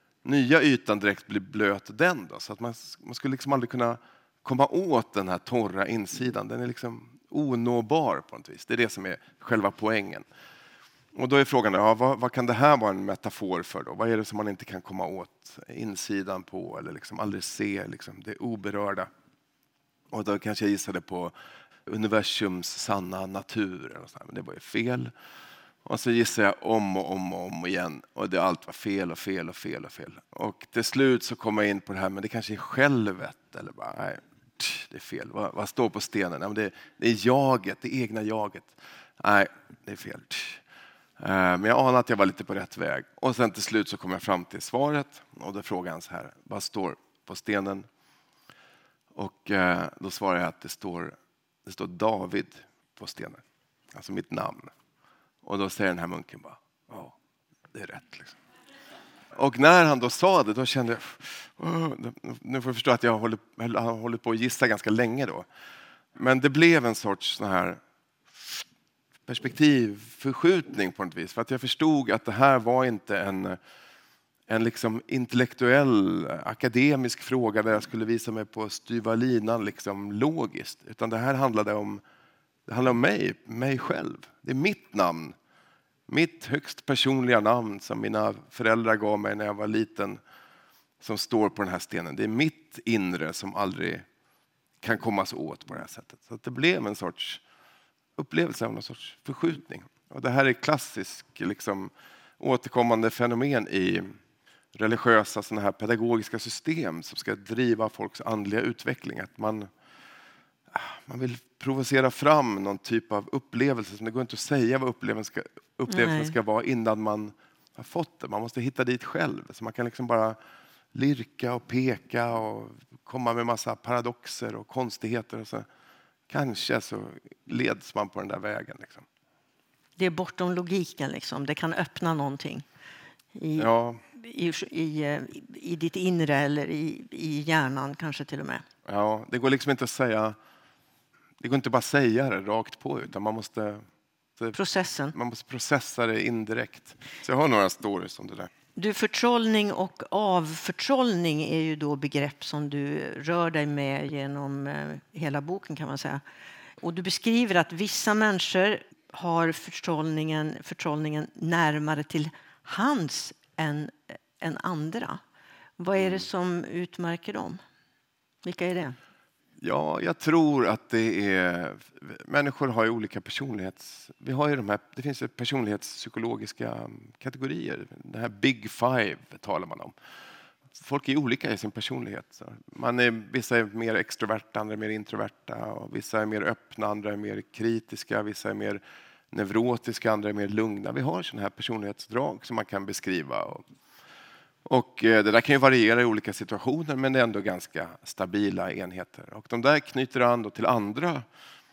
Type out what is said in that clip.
nya ytan direkt bli blöt den. Då, så att man, man skulle liksom aldrig kunna komma åt den här torra insidan. Den är liksom onåbar på något vis. Det är det som är själva poängen. Och då är frågan, ja, vad, vad, kan det här vara en metafor för? Då? Vad är det som man inte kan komma åt insidan på eller liksom aldrig se, liksom, det oberörda? Och då kanske jag gissade på universums sanna natur, eller så men det var ju fel. Och så gissade jag om och om och om igen och det, allt var fel och fel och fel och fel. Och till slut så kom jag in på det här, men det kanske är självet eller bara, nej, det är fel. Vad, vad står på stenen? Ja, det, det, är jaget, det egna jaget. Nej, det är fel. Tch. Eh, men jag anade att jag var lite på rätt väg. Och sen till slut så kom jag fram till svaret och då frågade han så här, vad står på stenen? Och eh, då svarade jag att det står, det står David på stenen, alltså mitt namn. Och då säger den här munken bara, ja, det är rätt. Liksom. Och när han då sa det, då kände jag, nu får du förstå att jag har hållit, har hållit på att gissa ganska länge då. Men det blev en sorts sån här perspektivförskjutning på något vis. För att jag förstod att det här var inte en, en liksom intellektuell, akademisk fråga där jag skulle visa mig på styva linan liksom logiskt. Utan det här handlade om Det handlade om mig, mig själv. Det är mitt namn. Mitt högst personliga namn som mina föräldrar gav mig när jag var liten som står på den här stenen. Det är mitt inre som aldrig kan kommas åt på det här sättet. Så det blev en sorts upplevelse av någon sorts förskjutning. Och det här är klassiskt liksom, återkommande fenomen i religiösa såna här pedagogiska system som ska driva folks andliga utveckling. Att man, man vill provocera fram någon typ av upplevelse som det går inte att säga vad upplevelsen ska, upplevelsen ska vara innan man har fått det. Man måste hitta dit själv. Så man kan liksom bara lirka och peka och komma med massa paradoxer och konstigheter. Och så kanske så leds man på den där vägen. Liksom. Det är bortom logiken, liksom. det kan öppna någonting i, Ja, i, i, i ditt inre eller i, i hjärnan kanske till och med. ja, det går liksom inte att säga det går inte bara att säga det rakt på utan man måste, Processen. man måste processa det indirekt. Så jag har några stories om det där. Du, förtrollning och avförtrollning är ju då begrepp som du rör dig med genom eh, hela boken kan man säga. Och du beskriver att vissa människor har förtrollningen, förtrollningen närmare till hands än, än andra. Vad är det som utmärker dem? Vilka är det? Ja, jag tror att det är... Människor har ju olika personlighets... Vi har ju de här, det finns ju personlighetspsykologiska mm, kategorier. Det här Big Five talar man om. Folk är olika i sin personlighet. Man är, vissa är mer extroverta, andra är mer introverta. Och vissa är mer öppna, andra är mer kritiska. Vissa är mer neurotiska, andra är mer lugna. Vi har sådana här personlighetsdrag som man kan beskriva. Och, eh, det där kan ju variera i olika situationer men det är ändå ganska stabila enheter. Och de där knyter an då till andra